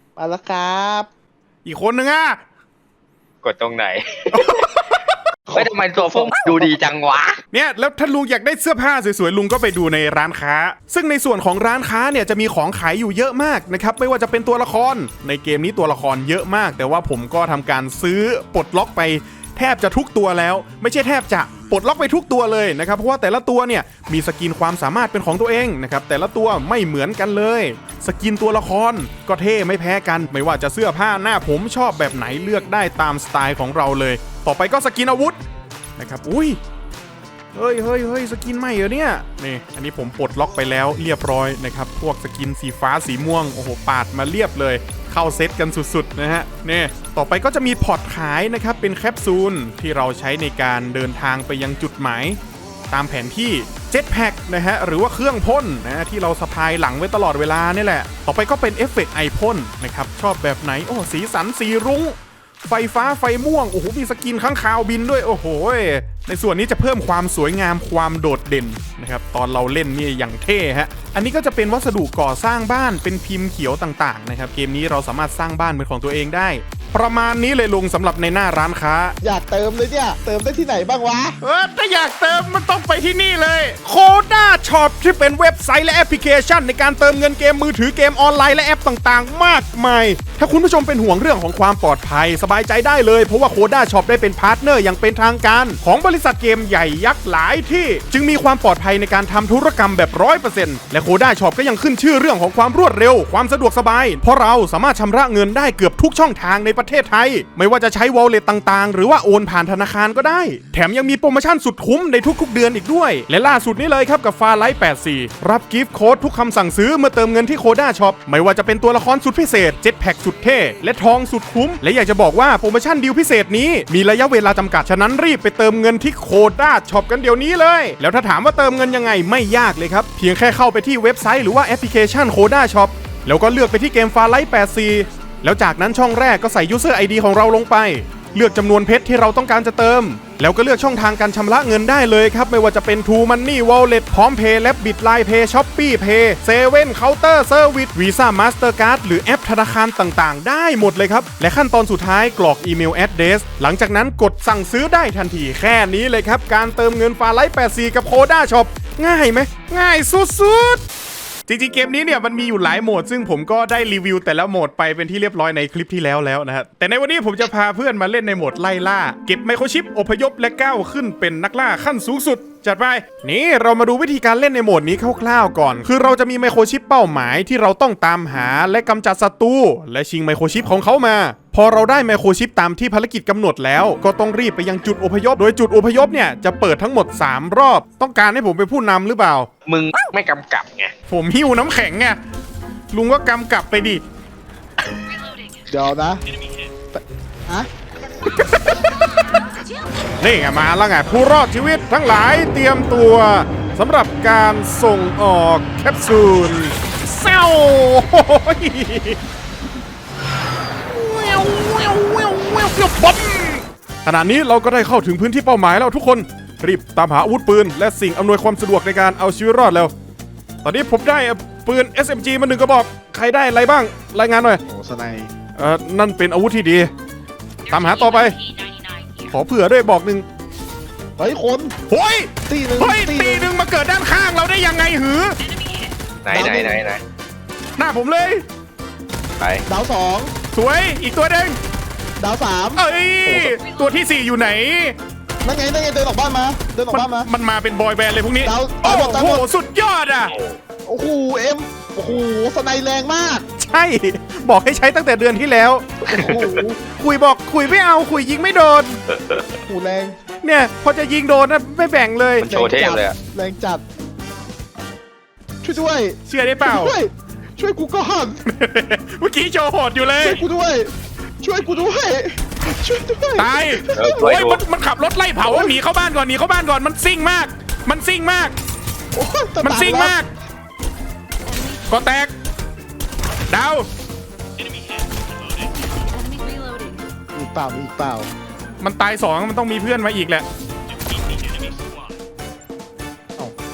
มาแล้วครับ อีกคนนึงอะกดตรงไหน ไม่ทำไมตัวพวกดูดีจังวะ เนี่ยแล้วถ้าลุงอยากได้เสื้อผ้าสวยๆลุงก็ไปดูในร้านค้า ซึ่งในส่วนของร้านค้าเนี่ยจะมีของขายอยู่เยอะมากนะครับไม่ว่าจะเป็นตัวละคร ในเกมนี้ตัวละครเยอะมาก แต่ว่าผมก็ทำการซื้อปลดล็อกไปแทบจะทุกตัวแล้ว ไม่ใช่แทบจะปลดล็อกไปทุกตัวเลยนะครับเพราะว่าแต่ละตัวเนี่ยมีสกินความสามารถเป็นของตัวเองนะครับแต่ละตัวไม่เหมือนกันเลย สกินตัวละครก็เท่ไม่แพ้กัน ไม่ว่าจะเสื้อผ้าหน้าผมชอบแบบไหนเลือกได้ตามสไตล์ของเราเลย ต่อไปก็สกินอาวุธนะครับ อุ้ย เฮ้ยเฮ้ยเฮ้ยสกินใหม่เหรอเนี่ย นี่ อันนี้ผมปลดล็อกไปแล้วเรียบร้อยนะครับ พวกสกินสีฟ้าสีม่วง โอ้โห ปาดมาเรียบเลย เข้าเซตกันสุดๆนะฮะ นี่ ต่อไปก็จะมีพอร์ตขายนะครับ เป็นแคปซูลที่เราใช้ในการเดินทางไปยังจุดหมาย ตามแผนที่เจ็ตแพ็กนะฮะ หรือว่าเครื่องพ่นนะที่เราสะพายหลังไว้ตลอดเวลานี่แหละ ต่อไปก็เป็นเอฟเฟกต์ไอพ่นนะครับ ชอบแบบไหน โอ้ สีสันสีรุ้ง ไฟฟ้าไฟม่วง โอ้โห มีสกินข้างคาวบินด้วย โอ้โห ในส่วนนี้จะเพิ่มความสวยงามความโดดเด่นนะครับ ตอนเราเล่นนี่อย่างเท่ฮะ อันนี้ก็จะเป็นวัสดุก่อสร้างบ้านเป็นพิมพ์เขียวต่างๆนะครับ เกมนี้เราสามารถสร้างบ้านเป็นของตัวเองได้ ประมาณนี้เลยลุงสำหรับในหน้าร้านค้า อยากเติมเลยเนี่ย เติมได้ที่ไหนบ้างวะ เออถ้าอยากเติมมันต้องไปที่นี่เลยโคด้าช็อปที่เป็นเว็บไซต์และแอปพลิเคชัน ในการเติมเงินเกมมือถือเกมออนไลน์และแอปต่างๆ มากมาย ถ้าคุณผู้ชมเป็นห่วงเรื่องของความปลอดภัย สบายใจได้เลย เพราะว่าโคด้าช็อปได้เป็นพาร์ทเนอร์อย่างเป็นทางการ ของบริษัทเกมใหญ่ยักษ์หลายที่ จึงมีความปลอดภัยในการทำธุรกรรมแบบร้อยเปอร์เซ็นต์และโคด้าช็อปก็ยังขึ้นชื่อเรื่องของความรวดเร็ว ความสะดวกสบาย เพราะเราสามารถชำระเงินได้เกือบทุกช่องทางในประเทศไทย ไม่ว่าจะใช้ wallet ต่างๆ หรือว่าโอนผ่านธนาคารก็ได้ แถมยังมีโปรโมชั่นสุดคุ้มในทุกๆเดือนอีกด้วย และล่าสุดนี้เลยครับกับฟาไลท์84 รับกิฟต์โค้ดทุกคำสั่งซื้อเมื่อเติมเงินที่โคด้าช็อปไม่ว่าจะเป็นตัวละครสุดพิเศษเจ็ตแพ็กสุดเท่และทองสุดคุ้ม และอยากจะบอกว่าโปรโมชั่นดีลพิเศษนี้มีระยะเวลาจำกัดฉะนั้นรีบไปเติมเงินที่โคด้าช็อปกันเดี๋ยวนี้เลย แล้วถ้าถามว่าเติมเงินยังไงไม่ยากเลยครับเพียงแค่เข้าไปที่เว็บไซต์หรือว่าแอปพลิเคชันโคด้าช็อปแล้วก็เลือกไปที่เกมฟาไลท์84 แล้วจากนั้นช่องแรกก็ใส่ user ID ของเราลงไป เลือกจำนวนเพชรที่เราต้องการจะเติม แล้วก็เลือกช่องทางการชำระเงินได้เลยครับ ไม่ว่าจะเป็น True Money Wallet พร้อมเพย์และบิตไลน์เพย์ช้อปปี้เพย์เซเว่นเคาน์เตอร์เซอร์วิสวีซ่ามาสเตอร์การ์ดหรือแอปธนาคารต่างๆ ได้หมดเลยครับ และขั้นตอนสุดท้ายกรอกอีเมลแอดเดสหลังจากนั้นกดสั่งซื้อได้ทันทีแค่นี้เลยครับการเติมเงินฟาไลท์84กับโคด้าช็อปง่ายไหมง่ายสุดๆ จริงๆเกมนี้เนี่ยมันมีอยู่หลายโหมด ซึ่งผมก็ได้รีวิวแต่ละโหมดไปเป็นที่เรียบร้อยในคลิปที่แล้วแล้วนะฮะแต่ในวันนี้ผมจะพาเพื่อนมาเล่นในโหมดไล่ล่า เก็บไมโครชิปอพยพและก้าวขึ้นเป็นนักล่าขั้นสูงสุดจัดไป นี่เรามาดูวิธีการเล่นในโหมดนี้คร่าวๆก่อน คือเราจะมีไมโครชิปเป้าหมายที่เราต้องตามหาและกำจัดศัตรูและชิงไมโครชิปของเขามา พอเราได้ไมโครชิปตามที่ภารกิจกำหนดแล้ว ก็ต้องรีบไปยังจุดอพยพ โดยจุดอพยพเนี่ยจะเปิดทั้งหมด 3 รอบ ต้องการให้ผมเป็นผู้นำหรือเปล่า มึงไม่กำกับไง ผมหิวน้ำแข็งไง ลุงก็กำกลับไปดิ เดี๋ยวนะฮะนี่ไงมาแล้วไงผู้รอดชีวิตทั้งหลายเตรียมตัวสำหรับการส่งออกแคปซูลเซลโอ้ยแววแวว แววแววแววบ๊อบขณะนี้เราก็ได้เข้าถึงพื้นที่เป้าหมายแล้วทุกคนรีบตามหาอาวุธปืน และสิ่งอำนวยความสะดวกในการเอาชีวิตรอดแล้ว ตอนนี้ผมได้ปืน SMG มาหนึ่งกระบอก ใครได้อะไรบ้าง รายงานหน่อย โอ้สไนยเออนั่นเป็นอาวุธที่ดี ตามหาต่อไป ขอเผื่อด้วยบอกหนึ่งเฮ้ยคนโอ้ยตีหนึ่งเฮ้ยตีตีหหนึ่งนึ่งมาเกิดด้านข้างเราได้ยังไงหือ ไหนไหนไหนไหนหน้าผมเลย ไปดาวสองสวยอีกตัวหนึ่ง ดาวสามเอ้ยตัวที่สี่อยู่ไหน นั่นไงนั่นไงเดินออกบ้านมา เดินออกมันบ้านมา มันมาเป็นบอยแบนด์เลยพวกนี้ ดาวโอ้ดาวหมดดาวโหหมด สุดยอดอะ โอ้โหเอ็มโอ้โหสไนยแรงมากใช่มบอกให้ใช้ตั้งแต่เดือนที่แล้ว โอ้โหคุยบอกคุยไม่เอาคุยยิงไม่โดนหูแรงเนี่ย พอจะยิงโดนนะไม่แบ่งเลย มันโชว์เทพเลยอะ แรงจัด ช่วยด้วยเชื่อได้เปล่า ช่วยช่วยกูก่อน เมื่อกี้โชว์โหดอยู่เลย ช่วยกูด้วย ช่วยกูด้วย ช่วยด้วยตายเออช่วโอ้ยยดู มันมันขับรถไล่เผาหนีเข้าบ้านก่อนหนีเข้าบ้านก่อนมันซิ่งมาก มันซิ่งมาก โอ้ยจะมันตยซิ่งแล้วมากก็แตกดาว Enemy reloading. มีอีกเปล่ามีอีกเปล่ามันตายสองมันต้องมีเพื่อนมาอีกแหละเอ้า